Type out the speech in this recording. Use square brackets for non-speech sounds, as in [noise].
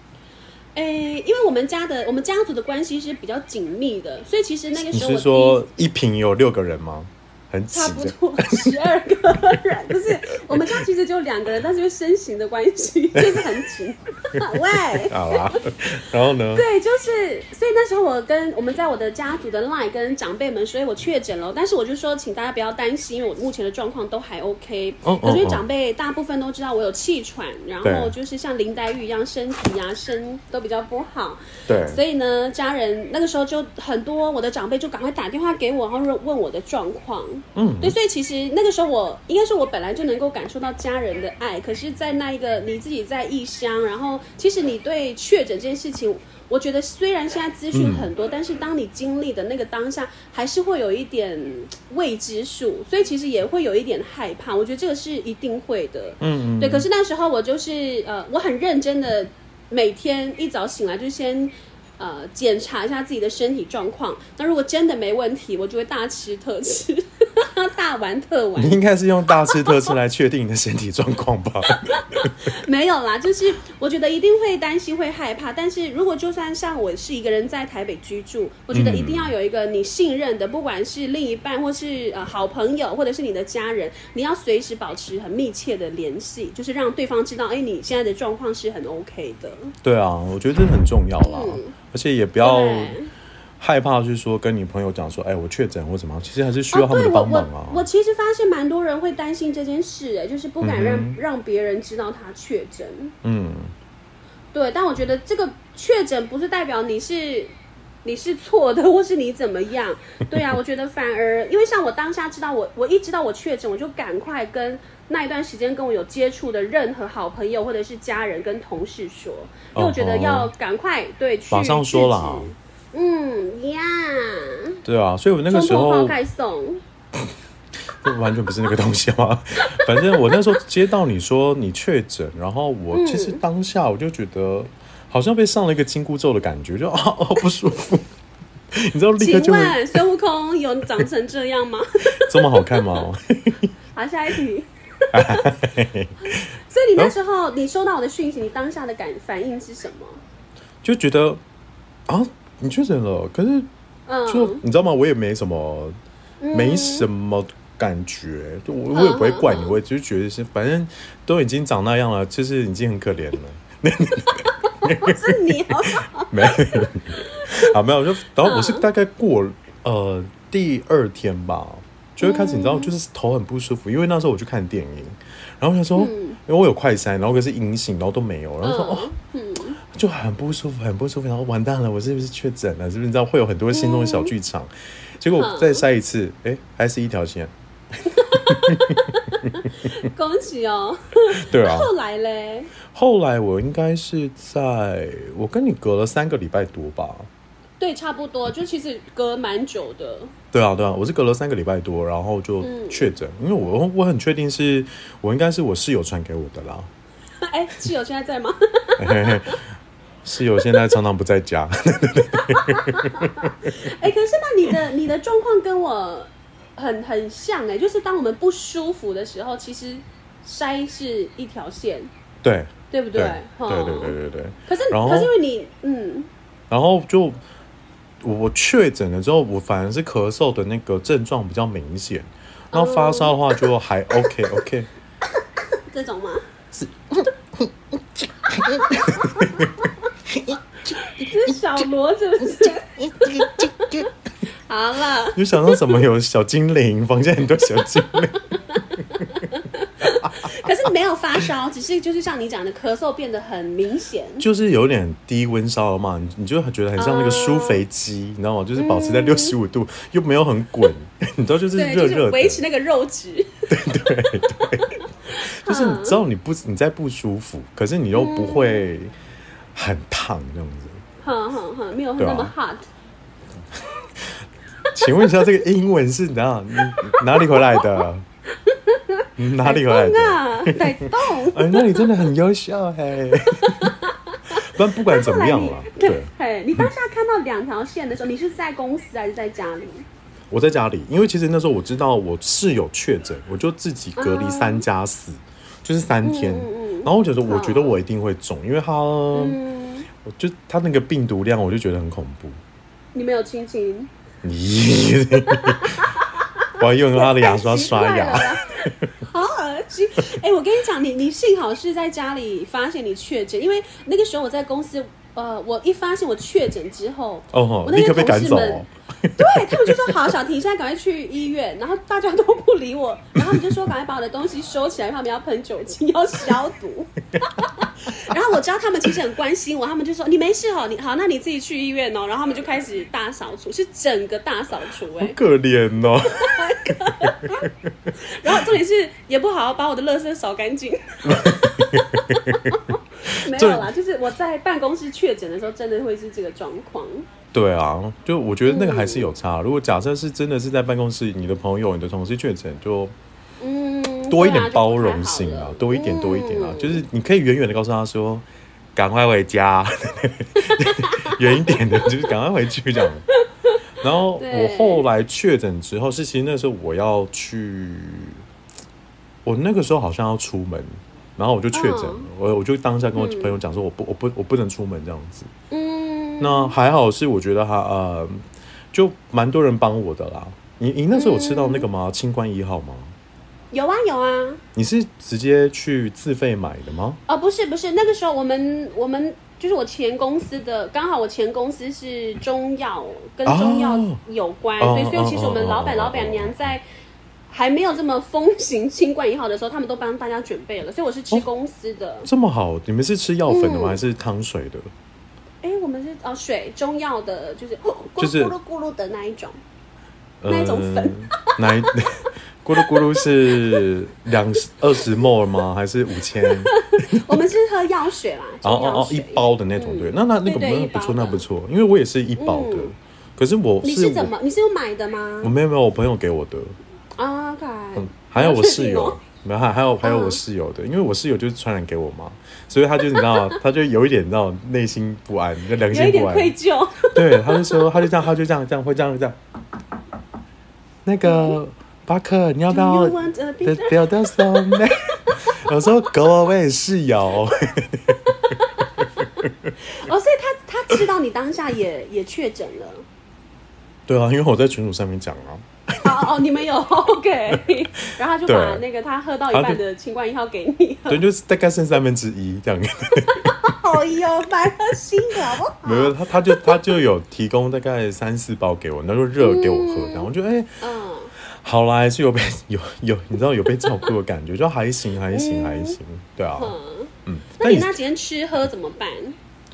诶、因为我们家的我们家族的关系是比较紧密的，所以其实那个你时候我第是一说一瓶有六个人吗？很挤差不的。多 [laughs] 十二个人，不是我们家其实就两个人，但是因为身形的关系，就是很 [laughs] 紧。喂，好 [laughs] 啦，然后呢？对，就是所以那时候我跟我们在我的家族的 line 跟长辈们，所以我确诊了，但是我就说请大家不要担心，因为我目前的状况都还 OK。哦可是因为哦哦长辈大部分都知道我有气喘，然后对就是像林黛玉一样，身体啊身都比较不好。对，所以呢，家人那个时候就很多我的长辈就赶快打电话给我，然后问问我的状况。嗯对，所以其实那个时候我应该说，我本来就能够感受到家人的爱，可是，在那一个你自己在异乡，然后其实你对确诊这件事情，我觉得虽然现在资讯嗯很多，但是当你经历的那个当下，还是会有一点未知数，所以其实也会有一点害怕。我觉得这个是一定会的。嗯嗯，对，可是那时候我就是呃，我很认真的，每天一早醒来就先呃检查一下自己的身体状况。那如果真的没问题，我就会大吃特吃， [laughs] 大玩特 [laughs] 玩你。应该是用大吃特吃来确定你的身体状况吧？没有啦，就是我觉得一定会担心、会害怕，但是如果就算像我是一个人在台北居住，我觉得一定要有一个你信任的，不管是另一半或是呃好朋友，或者是你的家人，你要随时保持很密切的联系，就是让对方知道，哎，你现在的状况是很 OK 的。对啊，我觉得这很重要啦，嗯而且也不要对害怕去说跟你朋友讲说，哎、我确诊或怎么样，其实还是需哦，要他们的帮忙对啊。我我我其实发现蛮多人会担心这件事、哎，就是不敢让、让别人知道他确诊。嗯，对，但我觉得这个确诊不是代表你是你是错的，或是你怎么 [laughs] 样。对啊，我觉得反而因为像我当下知道我我一知道我确诊，我就赶快跟那一段时间跟我有接触的任何好朋友或者是家人跟同事说，因为我觉得要赶快对去哦马上说啦制止嗯呀，对啊，所以我那个冲时破候抛开送。完全不是那个东西嘛。 [laughs] 反正我那时候接到你说你确诊，然后嗯我其实当下我就觉得好像被上了一个紧箍咒的感觉，就 [laughs] 啊哦不舒服。 [laughs] 你知道立刻请就会问孙悟空有长成这样吗？ [laughs] 这么好看吗？ [laughs] 好，下一题。所以你那哦时候你收到我的讯息，你当下的感反应是什么？就觉得啊你确诊了，可是就、嗯，你知道吗？我也没什么，没什么感觉，就我我也不会怪你，我也就觉得是反正都已经长那样了，就是已经很可怜了。是你哦好没 [laughs] 啊，没有，就然后我是大概过、呃第二天吧，就会开始你知道，就是头很不舒服，因为那时候我去看电影，然后我想说，因为我有快筛，然后可是阴性，然后都没有，然后嗯说、哦，就很不舒服，很不舒服，然后完蛋了，我是不是确诊了？是不是你知道会有很多心动的小剧场？结果再筛一次，哎、还是一条线，恭喜哦。 [laughs] [laughs] 对啊。后来嘞，后来我应该是在我跟你隔了三个礼拜多吧，对，差不多，就其实隔蛮久的。对啊，对啊，我是隔了三个礼拜多，然后就确诊，因为我我很确定是我应该是我室友传给我的啦。哎，室友现在在吗？ [laughs] 室友现在常常不在家， [laughs] 哎，可是那你的你的状况跟我很很像哎，就是当我们不舒服的时候，其实筛是一条线，对对不对对对对对。对对。可是然后可是因为你嗯。然后就我我确诊了之后，我反而是咳嗽的那个症状比较明显，然后发烧的话就哦还 OK OK。这种吗？是。这是小罗是不是？好了，就想到怎么有小精灵，房间很多小精灵。可是没有发烧，只是就是像你讲的，咳嗽变得很明显。就是有点低温烧了嘛，你你就觉得很像那个舒肥鸡，你知道吗？就是保嗯持在六十五度，又没有很滚，你知道就是对，热就是热的，维持那个肉质。就是你知道你不你在不舒服，可是你又不会嗯很烫这样子。哼哼哼，没有对啊那么 hot。请问一下，这 [laughs] 个英文是哪你哪里回来的？嗯哪里回来的？那得动。哎，那你真的很优秀 [laughs] 嘿。不然不管怎么样了，对对，，嘿，你当下看到两条线的时候，你是在公司还是在家里？我在家里，因为其实那时候我知道我室友确诊，我就自己隔啊离三加四，就是三天。然后我觉得，我觉得我一定会中，因为他，嗯，我就他那个病 [laughs] 毒量，我就觉得很恐怖。你没有亲亲，咦， [laughs] 我还用他的牙刷刷太奇怪牙。了 [laughs] 啦。好恶心！哎、我跟你讲，你你幸好是在家里发现你确诊，因为那个时候我在公司，呃，我一发现我确诊之后，哦吼我那立些刻被同赶事走们 [laughs] 哦，对他们就说好，小婷现在赶快去医院，然后大家都不理我，然后他们就说赶快把我的东西收起来，因为他们要喷酒精，要消毒。 [laughs] 然后我知道他们其实很关心我，他们就说你没事哦，你好，那你自己去医院哦。然后他们就开始大扫除，是整个大扫除哎、好可怜哦。然后重点是也不好好把我的垃圾扫干净。 [laughs] 没有啦，就是我在办公室确诊的时候，真的会是这个状况。对啊，就我觉得那个还嗯是有差。如果假设是真的是在办公室，你的朋友、你的同事确诊，就嗯，多一对啊点包容性啊，多一点，多一嗯点啊，就是你可以远远的告诉他说，赶快回家， [laughs] 远一点的，就是赶快回去这样。然后我对后来确诊之后，是其实那时候我要去，我那个时候好像要出门，然后我就确诊了嗯，我我就当下跟我朋友讲说，我不我不我不能出门这样子。嗯，那还好是我觉得他呃，就蛮多人帮我的啦。你你那时候有吃到那个嗯吗？清冠一号吗？有啊有啊，你是直接去自费买的吗？哦，不是不是，那个时候我们我们就是我前公司的，刚好我前公司是中药，跟中药哦有关，所哦以所以其实我们老哦板哦哦老板娘在。还没有这么风行新冠一号的时候，他们都帮大家准备了，所以我是吃哦公司的。这么好，你们是吃药粉的吗？嗯还是汤水的？哎、我们是哦水中药的，就是咕就是噜咕噜咕噜的那一种。那一种粉呃，哪一 [laughs] 咕噜咕噜是两二十 more 吗？还是五 [laughs] 千？我们是喝药水啦，哦中哦药哦，水。一包的那种，对，那那那对个对那一不包错，的那不错，因为我也是一包的嗯，可是我你是是怎我么？你是有买的吗我没有没有，我朋友给我的，啊？OK，嗯，还有我室你有确定友哦，没有还还有还有我嗯室友的，因为我室友就是传染给我嘛，所以他就你知道，他就有一点那种内心不安，就良有一心不点安，愧疚。对，他就说，他就这样，他就这样，这样会这样这样。那个巴 [laughs] 克，你要不 Do 要 you want a the pizza？ the the song？我说 Go away 室友，哦，所以他他知道你当下也也确诊了。对啊，因为我在群组上面讲啊，哦哦，你们有 OK，然 [laughs] 后他就把对那个他喝到他一半就的清冠一号给 [laughs] 你，对，就是大概剩三分之一这样。哎好哟，买了新的好不好？没有，他他就他就有提供大概三四包给我，那就热给我喝，然后我就哎、嗯，好啦，还是有被 [laughs] 有有，你知道有被照顾的感觉，就还行还行还行，对啊，嗯，那但你你那几天吃喝怎么办？